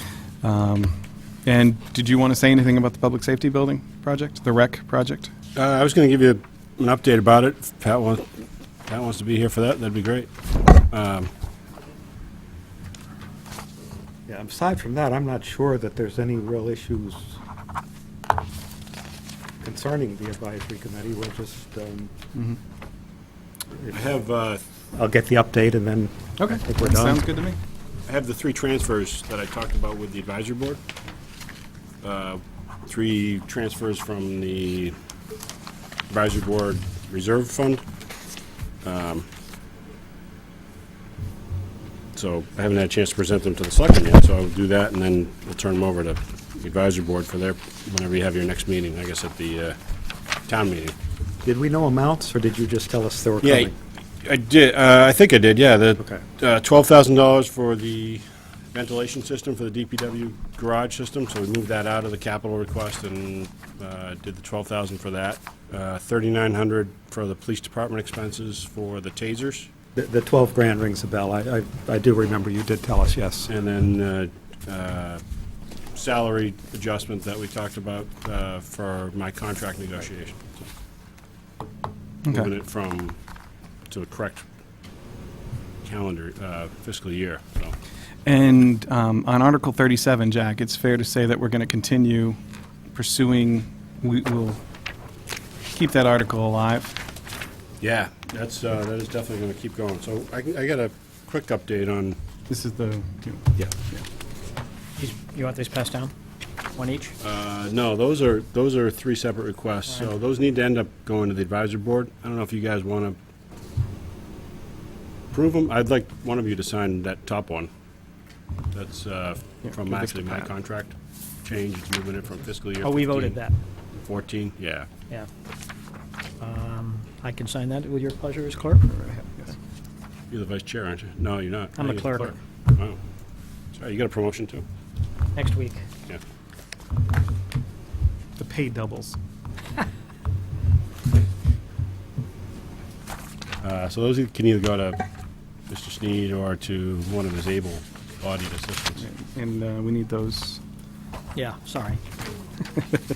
Um, And did you want to say anything about the public safety building project, the rec project? Uh, I was going to give you an update about it. If Pat wants, Pat wants to be here for that, that'd be great. Yeah, aside from that, I'm not sure that there's any real issues concerning the advisory committee. We'll just, um, I have, uh, I'll get the update and then Okay. think we're that done. Sounds good to me. I have the three transfers that I talked about with the advisory board. Uh, Three transfers from the advisory board reserve fund. Um, So I haven't had a chance to present them to the selectmen yet, so I'll do that, and then we'll turn them over to the advisory board for their, whenever you have your next meeting, I guess at the uh, town meeting. Did we know amounts, or did you just tell us they were Yeah, coming? I did, uh, I think I did, yeah, the, Okay. uh, twelve thousand dollars for the ventilation system for the DPW garage system, so we moved that out of the capital request and, uh, did the twelve thousand for that. Uh, thirty-nine hundred for the police department expenses for the tasers, The- The 12 grand rings a bell. I, I- I do remember you did tell us, yes. and then, uh, uh, salary adjustment that we talked about, uh, for my contract negotiation. Moving it from, to the correct calendar, uh, fiscal year, so. And um, on Article 37, Jack, it's fair to say that we're going to continue pursuing, we will keep that article alive. Yeah, that's, uh, that is definitely gonna keep going. So I, can- I got a quick update on, This is the, yeah. These- You want these passed down? One each? Uh, no, those are, those are three separate requests, so those need to end up going to the advisory board. I don't know if you guys wanna approve them. I'd like one of you to sign that top one. That's, uh, give from this actually to my Pat. contract change, it's moving it from fiscal year Oh, we 15 voted that, Fourteen, yeah. yeah. Um, I can sign that with your pleasure as clerk? You're the vice chair, aren't you? No, you're not. I'm Now you're a the clerk. Wow. Sorry, you got a promotion too? Next week. Yeah. the pay doubles. Uh, So those can either go to Mr. Sneed or to one of his able-bodied assistants. And uh, we need those. Yeah, sorry.